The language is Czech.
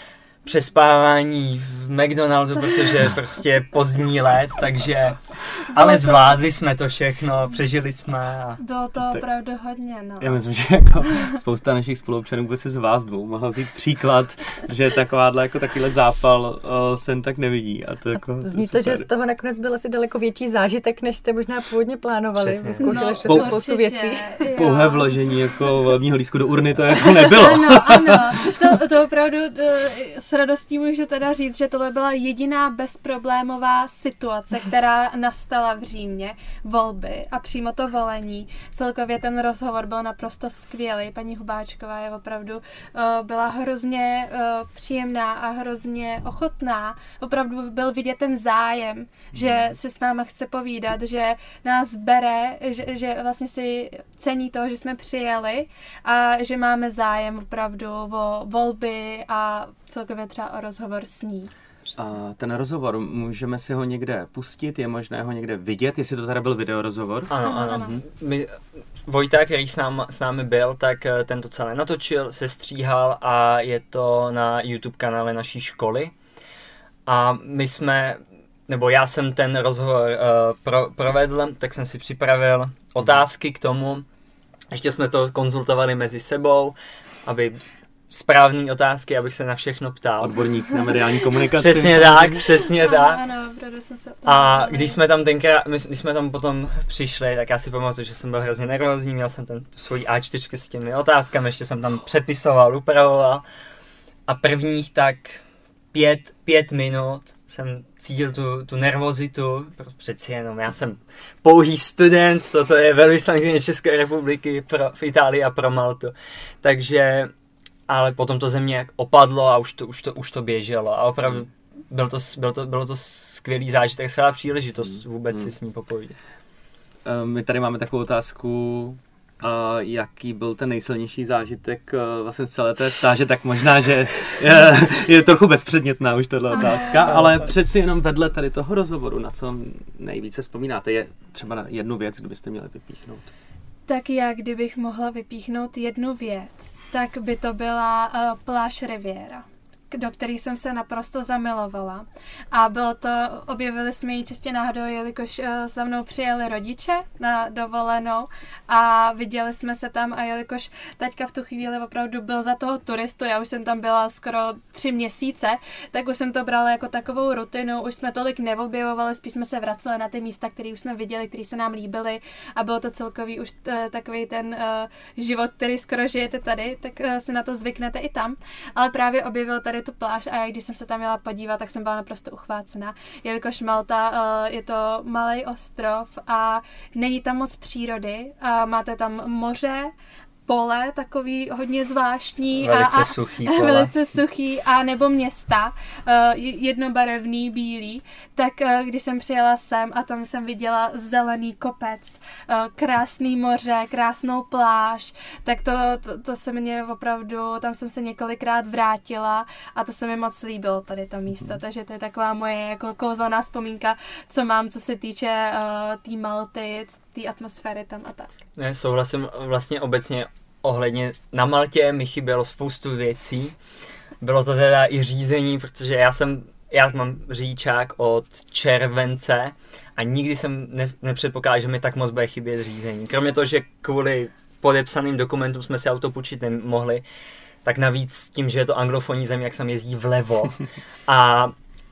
přespávání v McDonaldu, protože prostě pozdní let, takže ale zvládli jsme to všechno, přežili jsme. A... Bylo to opravdu hodně, no. Já myslím, že jako spousta našich spoluobčanů by se z vás dvou mohla vzít příklad, že takováhle jako takovýhle zápal uh, sen tak nevidí. A to jako Zní to, že z toho nakonec byl asi daleko větší zážitek, než jste možná původně plánovali. Vyzkoušeli no, jste spoustu věcí. Pouhé vložení jako volebního lístku do urny to jako nebylo. Ano, ano. To, to opravdu uh, s radostí můžu teda říct, že tohle byla jediná bezproblémová situace, která nastala v Římě, volby a přímo to volení. Celkově ten rozhovor byl naprosto skvělý. Paní Hubáčková je opravdu uh, byla hrozně uh, příjemná a hrozně ochotná. Opravdu byl vidět ten zájem, že hmm. si s náma chce povídat, že nás bere, že, že vlastně si cení to, že jsme přijeli a že máme zájem opravdu o volby a celkově třeba o rozhovor s ní. A ten rozhovor, můžeme si ho někde pustit, je možné ho někde vidět, jestli to teda byl videorozhovor? Ano, ano. ano. My, Vojta, který s, nám, s námi byl, tak eh, ten to celé natočil, se stříhal a je to na YouTube kanále naší školy. A my jsme, nebo já jsem ten rozhovor uh, pro, provedl, tak jsem si připravil otázky k tomu. Ještě jsme to konzultovali mezi sebou, aby správné otázky, abych se na všechno ptal. Odborník na mediální komunikaci. Přesně tak, přesně tak. Ano, ano, jsme se A když jsme tam tenkrát, když jsme tam potom přišli, tak já si pamatuju, že jsem byl hrozně nervózní, měl jsem ten svůj A4 s těmi otázkami, ještě jsem tam přepisoval, upravoval. A prvních tak pět, pět minut jsem cítil tu, tu nervozitu, přeci jenom já jsem pouhý student, toto je velvyslankyně České republiky pro, v Itálii a pro Maltu. Takže ale potom to země jak opadlo a už to, už to, už to běželo a opravdu hmm. byl to, byl to, bylo to skvělý zážitek, skvělá příležitost hmm. vůbec hmm. si s ní popovídat. Eh, my tady máme takovou otázku, a jaký byl ten nejsilnější zážitek eh, vlastně z celé té stáže, tak možná, že je, je trochu bezpředmětná už tato otázka, ale přeci jenom vedle tady toho rozhovoru, na co nejvíce vzpomínáte, je třeba na jednu věc, kdybyste měli vypíchnout. Tak já, kdybych mohla vypíchnout jednu věc, tak by to byla uh, pláž Riviera do kterých jsem se naprosto zamilovala. A bylo to, objevili jsme ji čistě náhodou, jelikož uh, za mnou přijeli rodiče na dovolenou a viděli jsme se tam a jelikož teďka v tu chvíli opravdu byl za toho turistu, já už jsem tam byla skoro tři měsíce, tak už jsem to brala jako takovou rutinu, už jsme tolik neobjevovali, spíš jsme se vraceli na ty místa, které už jsme viděli, které se nám líbily a bylo to celkový už t- takový ten uh, život, který skoro žijete tady, tak si na to zvyknete i tam. Ale právě objevil tady tu pláž a když jsem se tam měla podívat, tak jsem byla naprosto uchvácená, jelikož Malta uh, je to malý ostrov a není tam moc přírody, a máte tam moře, pole, takový hodně zvláštní. Velice a, a, suchý pole. Velice suchý a nebo města, uh, jednobarevný, bílý. Tak uh, když jsem přijela sem a tam jsem viděla zelený kopec, uh, krásný moře, krásnou pláž, tak to, to, to se mě opravdu, tam jsem se několikrát vrátila a to se mi moc líbilo tady to místo, hmm. takže to je taková moje jako kouzelná vzpomínka, co mám, co se týče uh, té tý Malty, té atmosféry tam a tak. Ne, souhlasím vlastně obecně ohledně na Maltě mi chybělo spoustu věcí. Bylo to teda i řízení, protože já jsem, já mám řidičák od července a nikdy jsem ne, nepředpokládal, že mi tak moc bude chybět řízení. Kromě toho, že kvůli podepsaným dokumentům jsme si auto půjčit nemohli, tak navíc tím, že je to anglofonní země, jak jsem jezdí vlevo a